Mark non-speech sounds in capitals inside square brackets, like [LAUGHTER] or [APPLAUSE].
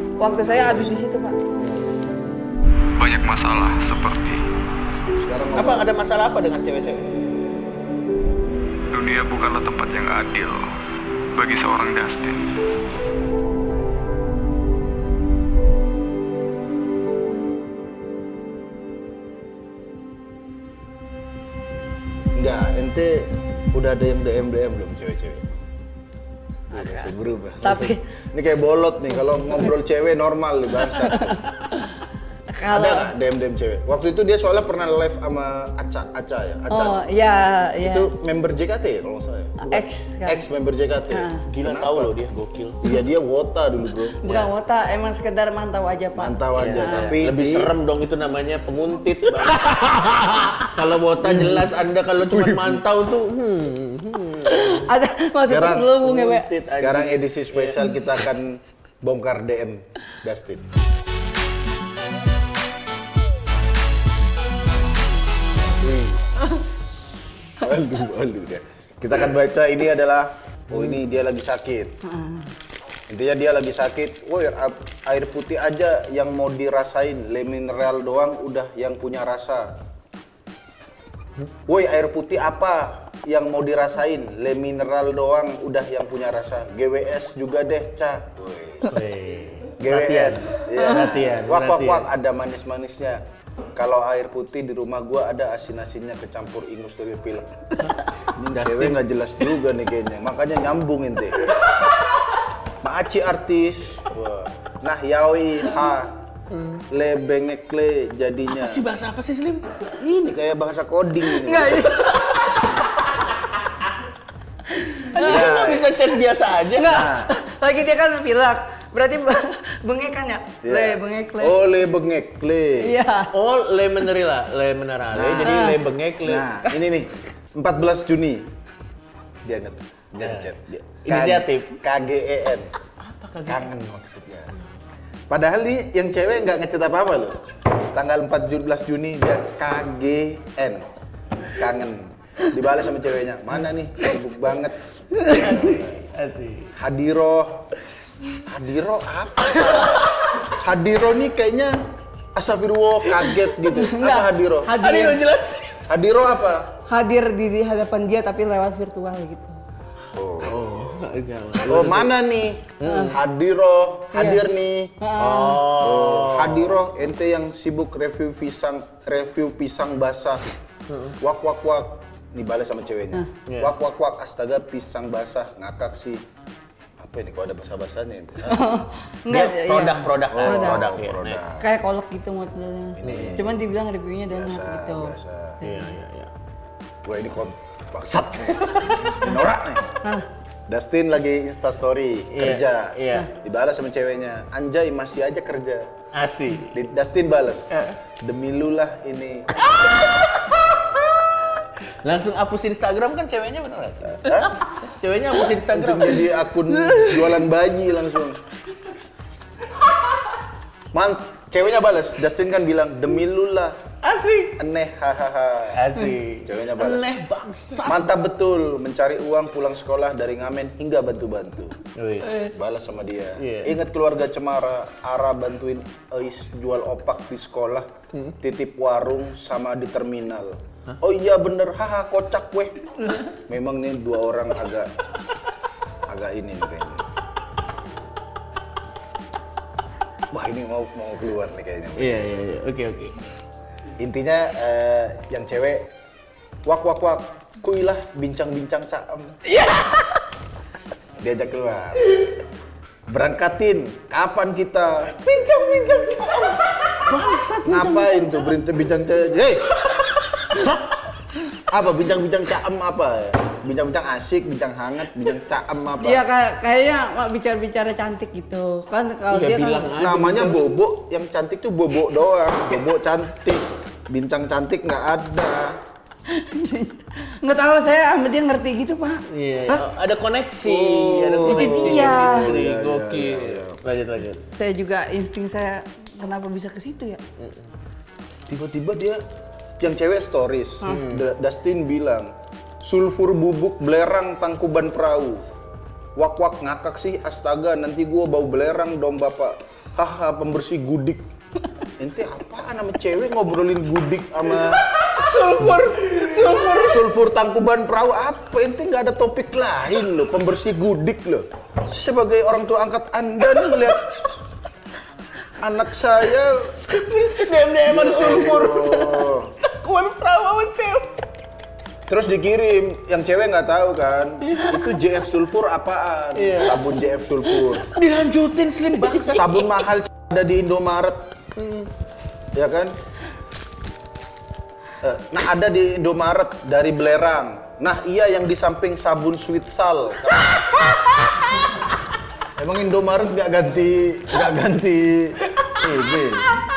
waktu saya habis di situ pak banyak masalah seperti Sekarang Apa ada masalah apa dengan cewek-cewek? dunia bukanlah tempat yang adil bagi seorang Dustin. enggak, ente udah DM DM DM belum cewek-cewek? Udah langsung berubah. Tapi- Langsung. ini kayak bolot nih kalau ngobrol cewek normal nih bangsa. Ada kalau nggak DM DM cewek? Waktu itu dia soalnya pernah live sama Aca, Aca ya, Aca. oh ya ya Itu member JKT ya kalau nggak salah. ya? Bukan. Ex, kan? iya. Ex member JKT. Gila Kenapa? tahu loh dia gokil. Iya dia wota dulu bro. bukan wota emang sekedar mantau aja pak Mantau aja tapi Lebih di- serem dong itu namanya penguntit. Bang. [LAUGHS] kalau wota jelas Anda kalau cuma mantau tuh hmm, ada maksudnya Sekarang- selubung ya pak penguntit aja. Sekarang edisi spesial kita akan bongkar DM Dustin. Wih. Aduh, aduh deh. Kita akan baca ini adalah oh ini dia lagi sakit. Intinya dia lagi sakit. Woi, ap- air putih aja yang mau dirasain, le mineral doang udah yang punya rasa. Woi air putih apa yang mau dirasain? Le mineral doang udah yang punya rasa. GWS juga deh, Ca. Perhatian. GWS. Iya. Perhatian, Wak wak wak perhatian. ada manis-manisnya. Kalau air putih di rumah gua ada asin-asinnya kecampur ingus dari pilek. Ini Cewek nggak jelas juga nih kayaknya. Makanya nyambung ente. Maaci artis. Wah. Nah yaoi ha. Le bengek le jadinya. Apa sih bahasa apa sih Slim? Ini kayak bahasa coding. ini. iya. [LAUGHS] Ya. Anda kan Iya. nggak bisa chat biasa aja. enggak lagi dia kan pilek berarti bengek kan ya Iya. le bengek le Oh, le bengek, le. iya Oh, le menerila, le menerale, Nah. jadi le bengek, le. Nah, ini nih, 14 Juni. Dia nge dia ngechat. Dia- K- Inisiatif. KGEN. Apa Kangen maksudnya. Padahal nih yang cewek nggak ngechat apa-apa loh. Tanggal 14 Juni dia KGN. Kangen. Dibalas sama ceweknya. Mana nih? Sibuk banget. Hadiro. Hadiro apa? Hadiro nih kayaknya Astagfirullah kaget gitu. Apa Hadiro? Tadi lo hadir jelasin. Hadiro apa? hadir di, di hadapan dia tapi lewat virtual gitu Oh mana nih? Hmm. Hadiro, Iya. hadir nih. Oh. Hadiro, ente yang sibuk review pisang, review pisang basah. Hmm. Wak wak wak, dibalas sama ceweknya. Iya. Wak wak wak, astaga pisang basah ngakak sih. Apa ini? Kok ada bahasa basahnya? [LAUGHS] Ente? enggak ya, iya. Produk-produk kan, Oh, produk ya. produk. Nek. kayak kolak gitu modelnya cuman dibilang reviewnya dan Biasa, gitu biasa. Iya, iya, iya. Wah ini kon bangsat [LAUGHS] nih. Ini Norak nih. Hah. Dustin lagi instastory Iya, kerja. iya. Dibalas sama ceweknya. Anjay masih aja kerja. Asik. Di- Dustin balas. Eh. Demi lu lah ini. [LAUGHS] Langsung hapus Instagram kan ceweknya bener gak sih? ceweknya hapus Instagram. Langsung jadi akun jualan bayi langsung. Man, ceweknya balas. Dustin kan bilang demi lu lah. Asik. Aneh hahaha. Asik. Ceweknya balas. Aneh bangsa. Mantap betul mencari uang pulang sekolah dari ngamen hingga bantu-bantu. [LAUGHS] Balas sama dia. Iya. Ingat keluarga Cemara, Ara bantuin Ais jual opak di sekolah, titip warung sama di terminal. Oh iya bener, haha kocak weh. Memang nih dua orang agak agak ini nih kayaknya. Wah ini mau mau keluar nih kayaknya. Iya, iya, iya. Oke, oke. Intinya eh, yang cewek wak wak wak kuilah bincang-bincang saem. [LAUGHS] Diajak keluar. Berangkatin, kapan kita? Bincang-bincang. Bangsat. Ngapain tuh berintah bincang cewek? Hei! Sat! Apa bincang-bincang caem apa? Bincang-bincang asik, bincang hangat, bincang caem apa? Iya kayak kayaknya mak, bicara-bicara cantik gitu. Kan kalau Iya, dia bilang kan aja. Namanya bobo, yang cantik tuh bobo doang. Bobo cantik, bincang cantik nggak ada. [LAUGHS] nggak tahu saya sama dia ngerti gitu, Pak. Iya, ada koneksi, Oh, ada itu koneksi. dia. Istri, Iya, iya, gokil. iya, iya. Lanjut, lanjut. Saya juga insting saya kenapa bisa ke situ ya? tiba-tiba dia yang cewek stories Hmm. Da- Dustin bilang sulfur bubuk belerang tangkuban perahu wak wak ngakak sih astaga nanti gua bau belerang dong bapak haha pembersih [LAUGHS] gudik ente apaan sama cewek ngobrolin gudik sama [LAUGHS] sulfur sulfur sulfur tangkuban perahu apa ente nggak ada topik lain loh pembersih gudik loh sebagai orang tua angkat anda nih [LAUGHS] melihat anak saya dem deman sulfur [LAUGHS] oh. kuan perahu sama cewek terus dikirim yang cewek nggak tahu kan Iya. itu JF sulfur apaan sabun JF sulfur dilanjutin slim bangsa sabun mahal c- ada di Indomaret Hmm. ya kan Eh, nah ada di Indomaret dari belerang nah iya yang di samping sabun sweet [LAUGHS] sal emang Indomaret nggak ganti nggak [LAUGHS] ganti ini